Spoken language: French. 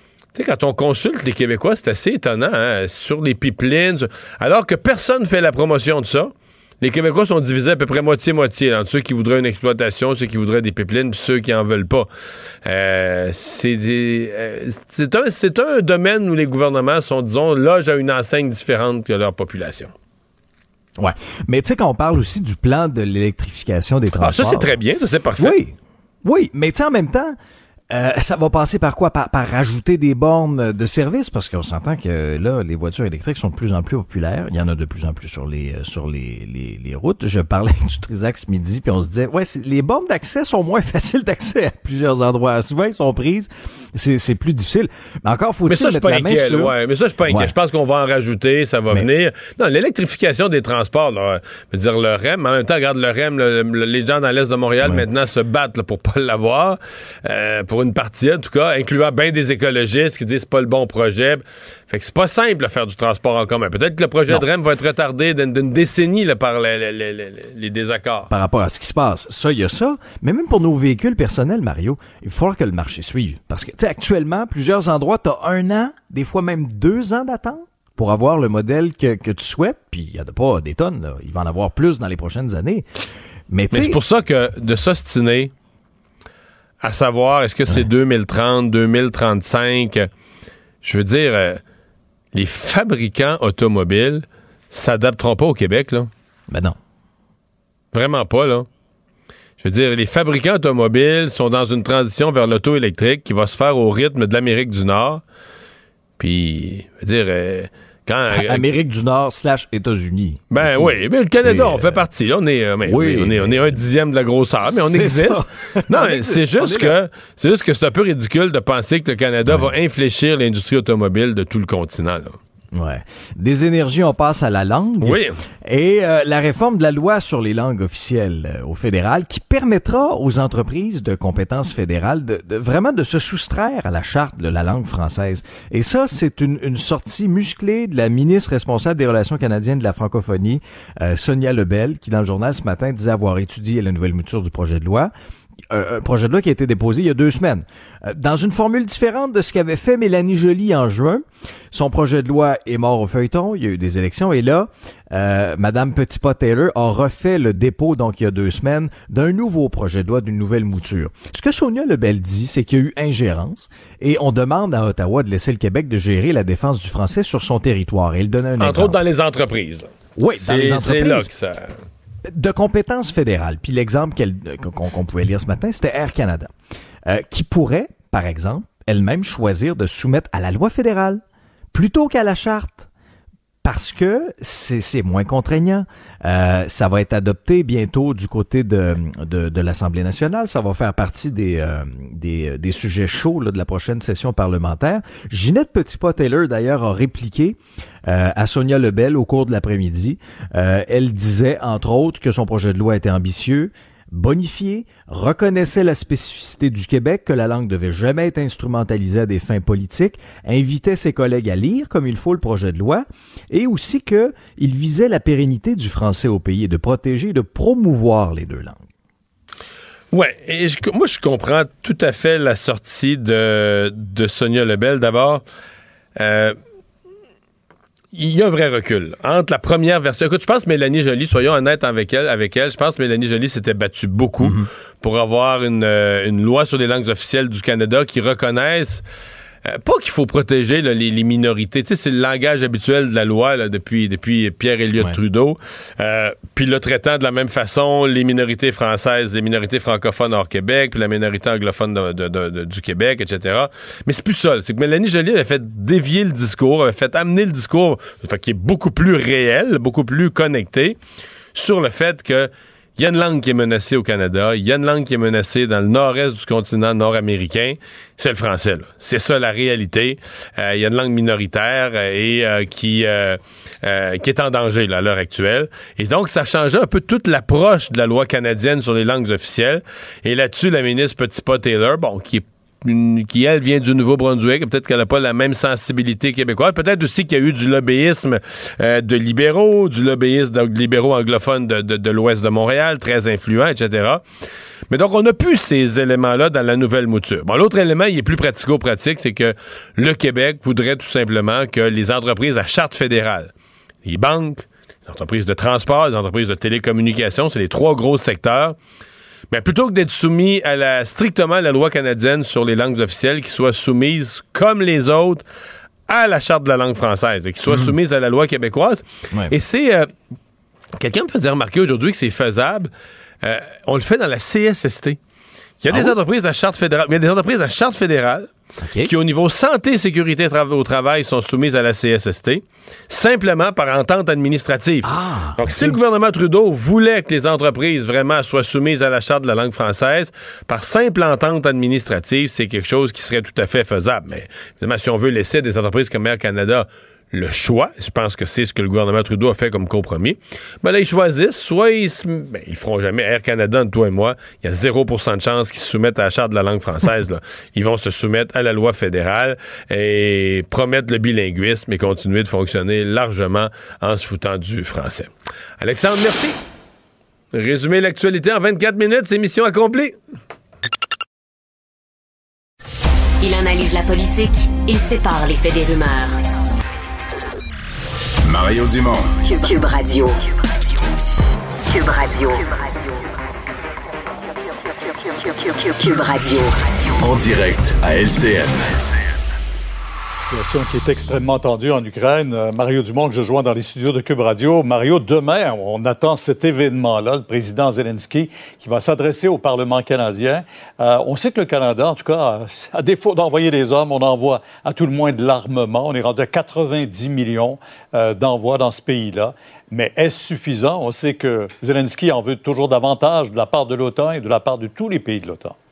Tu sais, quand on consulte les Québécois, c'est assez étonnant, hein, sur les pipelines, alors que personne ne fait la promotion de ça les Québécois sont divisés à peu près moitié-moitié entre ceux qui voudraient une exploitation, ceux qui voudraient des pipelines, puis ceux qui en veulent pas. Euh, euh, c'est un, un domaine où les gouvernements sont, disons, logent à une enseigne différente que leur population. Ouais. Mais tu sais, quand on parle aussi du plan de l'électrification des transports. Ah, ça, c'est très bien, ça, c'est parfait. Oui. Oui, mais tu sais, en même temps, Euh, ça va passer par quoi? Par, par rajouter des bornes de service? Parce qu'on s'entend que là, les voitures électriques sont de plus en plus populaires. Il y en a de plus en plus sur les euh, sur les, les, les routes. Je parlais du Trisac ce midi, puis on se disait, ouais, les bornes d'accès sont moins faciles d'accès à plusieurs endroits. Souvent, ils sont prises. C'est plus difficile. Mais encore faut-il mettre la main sur... ouais, mais ça, je suis pas inquiet. Je pense qu'on va en rajouter, ça va venir. Non, l'électrification des transports, là, je veux dire, le REM, en même temps, regarde le REM, les gens dans l'Est de Montréal maintenant se battent là, pour pas l'avoir. Euh, pour une partie, en tout cas, incluant bien des écologistes qui disent que c'est pas le bon projet. Fait que c'est pas simple de faire du transport en commun. Peut-être que le projet de REM va être retardé d'une décennie là, par les, désaccords. Par rapport à ce qui se passe. Ça, il y a ça. Mais même pour nos véhicules personnels, Mario, il faut que le marché suive. Parce que, tu sais, actuellement, plusieurs endroits, tu as un an, des fois même deux ans d'attente pour avoir le modèle que, tu souhaites. Puis il n'y en a pas des tonnes. Là. Il va en avoir plus dans les prochaines années. Mais, Mais c'est pour ça que de s'ostiner à savoir est-ce que c'est 2030, 2035, je veux dire, euh, les fabricants automobiles s'adapteront pas au Québec, là. Ben non. Vraiment pas, là. Je veux dire, les fabricants automobiles sont dans une transition vers l'auto électrique qui va se faire au rythme de l'Amérique du Nord. Puis, je veux dire, euh, Amérique du Nord slash États-Unis. Ben oui, mais le Canada, on fait partie. On est, euh, oui, on, est, on est un dixième de la grosseur, mais on existe. non, c'est juste que c'est juste que c'est un peu ridicule de penser que le Canada va infléchir l'industrie automobile de tout le continent. Là. Ouais. Des énergies, on passe à la langue. Oui. Et euh, la réforme de la loi sur les langues officielles euh, au fédéral qui permettra aux entreprises de compétences fédérales de, vraiment de se soustraire à la charte de la langue française. Et ça, c'est une, une, sortie musclée de la ministre responsable des relations canadiennes de la francophonie, euh, Sonia Lebel, qui dans le journal ce matin disait avoir étudié la nouvelle mouture du projet de loi un projet de loi qui a été déposé il y a deux semaines. Euh, dans une formule différente de ce qu'avait fait Mélanie Joly en juin, son projet de loi est mort au feuilleton, il y a eu des élections, et là, euh, Madame Petitpas-Taylor a refait le dépôt, donc il y a deux semaines, d'un nouveau projet de loi, d'une nouvelle mouture. Ce que Sonia Lebel dit, c'est qu'il y a eu ingérence, et on demande à Ottawa de laisser le Québec de gérer la défense du français sur son territoire. Et il donne un Entre exemple. autres dans les entreprises. Oui, dans les entreprises. C'est là que ça de compétences fédérales. Puis l'exemple qu'on pouvait lire ce matin, c'était Air Canada, euh, qui pourrait, par exemple, elle-même choisir de soumettre à la loi fédérale plutôt qu'à la charte parce que c'est moins contraignant. Euh, ça va être adopté bientôt du côté de, de, l'Assemblée nationale. Ça va faire partie des, euh, des, des, sujets chauds de la prochaine session parlementaire. Ginette Petitpas-Taylor, d'ailleurs, a répliqué euh, à Sonia Lebel au cours de l'après-midi. Euh, elle disait, entre autres, que son projet de loi était ambitieux, bonifié, reconnaissait la spécificité du Québec, que la langue devait jamais être instrumentalisée à des fins politiques, invitait ses collègues à lire comme il faut le projet de loi, et aussi qu'il visait la pérennité du français au pays et de protéger et de promouvoir les deux langues. Ouais, et moi je comprends tout à fait la sortie de, de Sonia Lebel. D'abord, euh, il y a un vrai recul entre la première version. Écoute, je pense que Mélanie Joly, soyons honnêtes avec elle, avec elle, je pense que Mélanie Joly s'était battue beaucoup mm-hmm. pour avoir une, euh, une loi sur les langues officielles du Canada qui reconnaissent euh, pas qu'il faut protéger les, minorités. Tu sais, c'est le langage habituel de la loi là, depuis, depuis Pierre Elliott Trudeau. Euh, puis le traitant de la même façon les minorités françaises, les minorités francophones hors Québec, puis la minorité anglophone du Québec, etc. Mais c'est plus ça. C'est que Mélanie Joly avait fait dévier le discours, avait fait amener le discours qui est beaucoup plus réel, beaucoup plus connecté sur le fait que il y a une langue qui est menacée au Canada, il y a une langue qui est menacée dans le nord-est du continent nord-américain, c'est le français. C'est ça la réalité. Euh, il y a une langue minoritaire euh, et euh, qui qui est en danger là, à l'heure actuelle. Et donc, ça changeait un peu toute l'approche de la loi canadienne sur les langues officielles. Et là-dessus, la ministre Petitpas-Taylor, bon, qui est qui, elle, vient du Nouveau-Brunswick. Peut-être qu'elle n'a pas la même sensibilité québécoise. Peut-être aussi qu'il y a eu du lobbyisme euh, de libéraux, du lobbyisme de libéraux anglophones de, l'ouest de Montréal, très influents, etc. Mais donc, on a plus ces éléments-là dans la nouvelle mouture. Bon, l'autre élément, il est plus pratico-pratique, c'est que le Québec voudrait tout simplement que les entreprises à charte fédérale, les banques, les entreprises de transport, les entreprises de télécommunications, c'est les trois gros secteurs, mais plutôt que d'être soumis à la, strictement à la loi canadienne sur les langues officielles, qui soient soumises comme les autres à la charte de la langue française et qui soient mhm. soumises à la loi québécoise. Et c'est... Euh, quelqu'un me faisait remarquer aujourd'hui que c'est faisable. Euh, on le fait dans la CSST Il y a Ah des oui? entreprises à charte fédérale. Il y a des entreprises à charte fédérale Qui, au niveau santé et sécurité au travail, sont soumises à la CSST, simplement par entente administrative. Ah, Donc, si le gouvernement Trudeau voulait que les entreprises vraiment soient soumises à la charte de la langue française, par simple entente administrative, c'est quelque chose qui serait tout à fait faisable. Mais évidemment, si on veut laisser des entreprises comme Air Canada le choix, je pense que c'est ce que le gouvernement Trudeau a fait comme compromis, ben là, ils choisissent, soit ils se... Ben, ils feront jamais. Air Canada, toi et moi, il y a 0% de chance qu'ils se soumettent à la charte de la langue française. là. Ils vont se soumettre à la loi fédérale et promettre le bilinguisme et continuer de fonctionner largement en se foutant du français. Alexandre, merci. Résumer l'actualité en 24 minutes, c'est mission accomplie. Il analyse la politique, il sépare les faits des rumeurs. Mario Dumont. Cube, Cube Radio. Cube Radio. Cube Radio. En direct à LCN. Situation qui est extrêmement tendue en Ukraine. Euh, Mario Dumont, que je joins dans les studios de Cube Radio. Mario, demain, on attend cet événement-là, le président Zelensky, qui va s'adresser au Parlement canadien. Euh, on sait que le Canada, en tout cas, à défaut d'envoyer des hommes, on envoie à tout le moins de l'armement. On est rendu à 90 millions euh, d'envois dans ce pays-là. Mais est-ce suffisant? On sait que Zelensky en veut toujours davantage de la part de l'OTAN et de la part de tous les pays de l'OTAN.